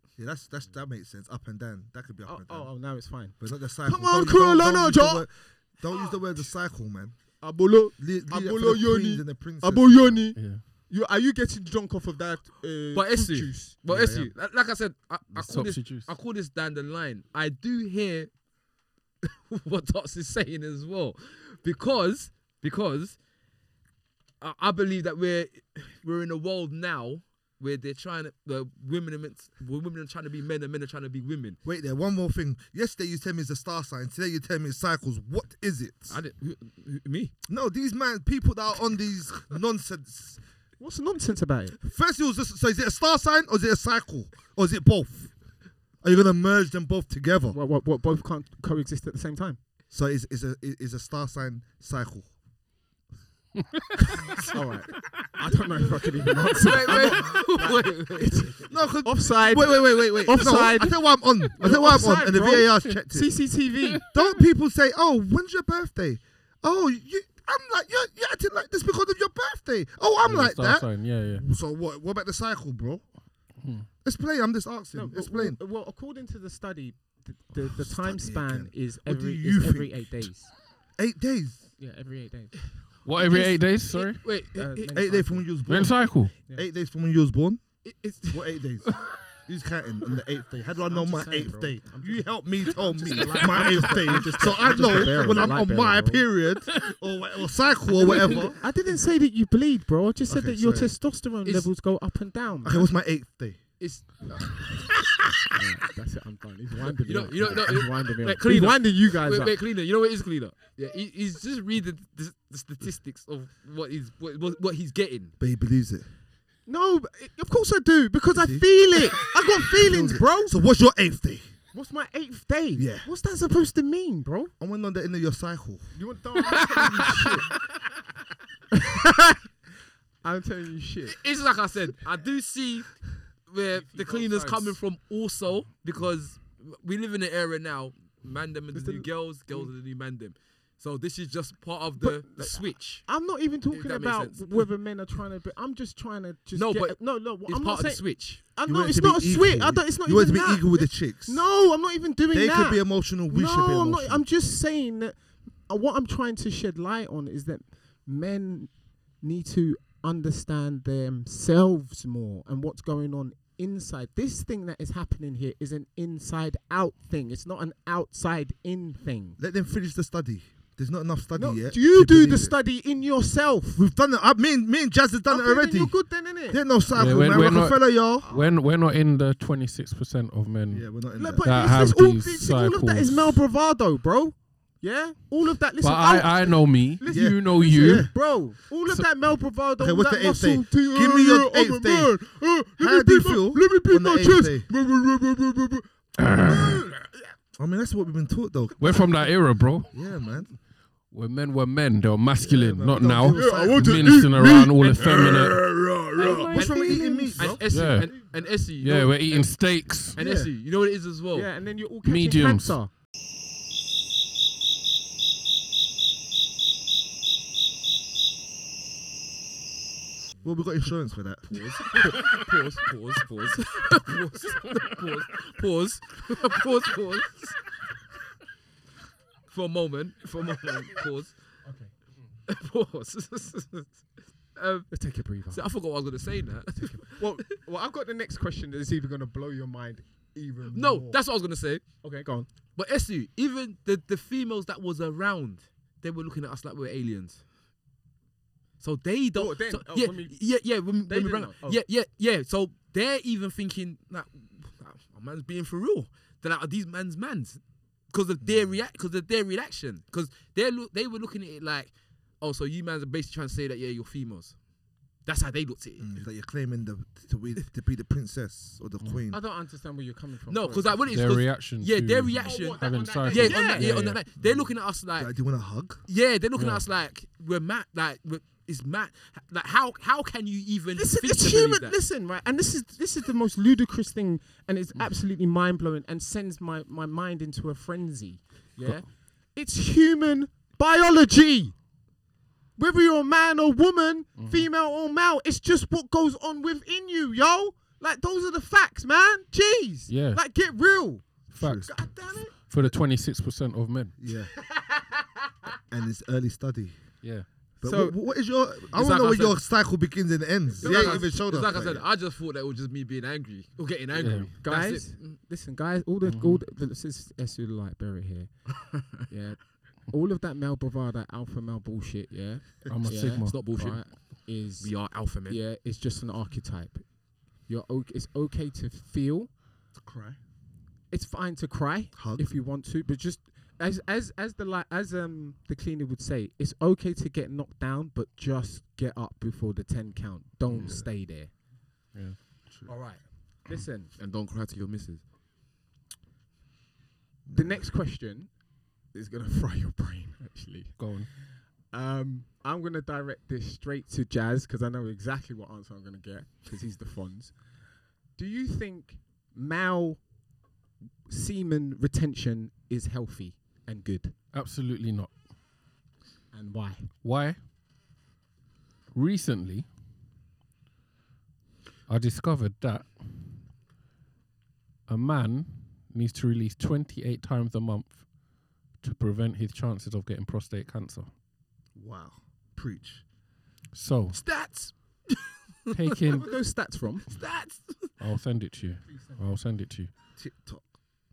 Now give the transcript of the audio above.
Yeah, that's that's that makes sense. Up and down. That could be up Oh, and down. oh, oh, now it's fine. But not the cycle. Come on, Don't- don't- Cruella, don't no, use the Joe. word- Don't use the word the cycle, man. Abolo, Leave, leave that for Abolo the Yoni. queens and the princess. Aboyoni, Yeah. you are you getting drunk off of that? Uh, But it's fruit it. juice? But Yeah, it's you. Like- Like I said, I, I It's call this Topsy juice. I call this down the line. I do hear what Dots is saying as well, because because I, I believe that we're we're in a world now where they're trying to the women are meant where women are trying to be men and men are trying to be women. Wait there, one more thing. Yesterday you tell me it's a star sign. Today you tell me it's cycles. What is it? I didn't who, who, me. No, these man people that are on these nonsense. What's the nonsense about it? First it was just, so is it a star sign or is it a cycle or is it both? Are you gonna merge them both together? What, what, what both can't coexist at the same time? So is is a is a star sign cycle? All right, I don't know if I can even answer. Wait, wait, wait, wait. No, 'cause- Offside. wait, wait, wait, wait, wait. Offside. No, I tell you why I'm on. I tell you why I'm on, Offside, and the bro. VAR's checked it. CCTV. Don't people say, "Oh, when's your birthday?" Oh, you. I'm like you're, you're acting like this because of your birthday. Oh, I'm Yeah, like star that. sign, Yeah, yeah. So what? What about the cycle, bro? Hmm. Explain. I'm just asking. No, but- Explain. Well, well, according to the study, the, the, the Study time span again. is What do every you is every think? eight days. Eight days. Yeah, every eight days. What every It's- eight days? Sorry. Wait, Uh, it- it- men Eight cycle. days from when you was born. Men cycle. Yeah. Eight days from when you was born. it- it's What eight days? Who's counting on the eighth day? How do I know I'm my just saying, eighth bro. day? I'm You help me tell me like- my eighth day. So I I'm just a know bearer, when I'm light on my bearer, bro. period or, wha- or cycle or whatever. I didn't say that you bleed, bro. I just said Okay, that your sorry. testosterone It's- levels go up and down. Okay, what's my eighth day? it's that's it. I'm done. He's winding You know- you know- no, it- winding wait, He's clean up. winding you guys wait, up. wait, cleaner. You know what it is cleaner? Yeah, he, he's just reading the, the statistics of what he's what, what- what he's getting. But he believes it. No, but it- of course I do because I See? feel it. I've got feelings, bro. So what's your eighth day? What's my eighth day? Yeah. What's that supposed to mean, bro? I went on the end of your cycle. You want to I'm telling you shit. It's like I said, I do see where the cleaners sides. coming from also because we live in an era now. Man them and It's the the- new girls, girls and the new man them. So this is just part of the, the switch. I'm not even talking that makes about sense. whether men are trying to. Be, I'm just trying to just. No, get, but no, no. It's I'm part not of the saying. switch. I'm You not. want It's to be not a switch. equal. I don't, it's not You want even to be that. equal with the chicks. No, I'm not even doing They that. could be emotional. We no, should be I'm emotional. not. I'm just saying that. Uh, what I'm trying to shed light on is that men need to understand themselves more and what's going on inside. This thing that is happening here is an inside out thing. It's not an outside in thing. Let them finish the study. There's not enough study No, yet. you to do believe the it. study in yourself. We've done it. I, me, and, me and Jazz have done Okay, it then already. You're good then, innit? There's no cycle, we're- man. we're not- Rockefeller, y'all. When we're not in the twenty six percent of men. Yeah, we're not in Look, that. but That it's have just all, these this- all of that is cycles. male bravado, bro. Yeah, all of that. Listen, but I, I'll- I, know me. Listen, you know you. yeah. bro, all of So- that male bravado, Okay, all what's that the eighth muscle. day? to- Give uh, me your yeah, I'm a eighth day. man. Uh, let How me do you beat my- feel Let me beat on the my eighth day? chest. I mean, that's what we've been taught, though. We're from that era, bro. Yeah, man. When men were men, they were masculine. man, not we now. don't do it. Yeah, I want to Mincing eat around all effeminate. Oh, What's wrong with eating meat, bro? And Essie, Yeah. and, and Essie, you Yeah, know, we're eating steaks. and Yeah. Essie, you know what it is as well. Yeah, and then you're all catching Mediums. cancer. Well, we got insurance for that. Mm, Pause, pause, pause, pause, pause, pause, pause, pause. For a moment, for a moment, pause. Okay. Pause. um, Let's take a breather. so I forgot what I was gonna say now. well, well, I've got the next question that's either going to blow your mind even no, more. that's what I was gonna say. Okay, go on. But Essie, even the, the females that was around, they were looking at us like we were aliens. So they don't. Oh, then- so- oh, yeah, when we- yeah, yeah, when, They when didn't we rang know. up- Oh. Yeah, yeah, yeah. So they're even thinking that like, our man's being for real. They're like, are these man's mans? Because of their Hmm. react, because of their reaction, because they look, they were looking at it like, oh, so you mans are basically trying to say that yeah, you're females. That's how they looked at it. Hmm. Mm, it's like you're claiming the, to, be, to be the princess or the queen. I don't understand where you're coming from. No, because like what it is, Their 'cause- reaction. yeah, to their reaction. Oh, what, Having on that cycles. day? yeah, Yeah, on that, yeah, yeah, on that yeah. night, they're looking at us like Like, do you want a hug? Yeah, they're looking Yeah. at us like we're mad. Like we're, it's mad. Like how how can you even Listen, think it's to believe human. that? Listen, right, and this is this is the most ludicrous thing, and it's Mm. absolutely mind blowing, and sends my my mind into a frenzy. Yeah, it's human biology. Whether you're a man or woman, Mm-hmm. female or male, it's just what goes on within you, yo. Like those are the facts, man. Jeez. Yeah. Like get real. Facts. God damn it. For the 26% of men. Yeah. and it's early study. Yeah. But So- what, what is your? I It's want to like know I where your said- cycle begins and ends. It's Yeah, like I- even showed it's us. like I said, I just thought that was just me being angry or getting angry. Yeah. That's guys, mm, it. Mm-hmm. listen, guys, all the all the, this is SU Lightberry here. yeah. All of that male bravado, alpha male bullshit, yeah. I'm a yeah, Sigma. It's not bullshit. right, is We are alpha men. yeah, it's just an archetype. You're okay, it's okay to feel. cry. It's fine to cry Hug. if you want to, but just as as as the li- as um the cleaner would say, it's okay to get knocked down, but just get up before the ten count. Don't stay there. Yeah. All right. Listen, And don't cry to your missus. the next question is gonna fry your brain. Actually, Go on. Um, I'm gonna direct this straight to Jazz because I know exactly what answer I'm gonna get because he's the Fonz. Do you think male semen retention is healthy and good, Absolutely not. and why? Why? Recently, I discovered that a man needs to release 28 times a month to prevent his chances of getting prostate cancer. Wow. Preach. So, Stats, taking. Where are those stats from? stats. I'll send it to you. I'll send it to you. TikTok.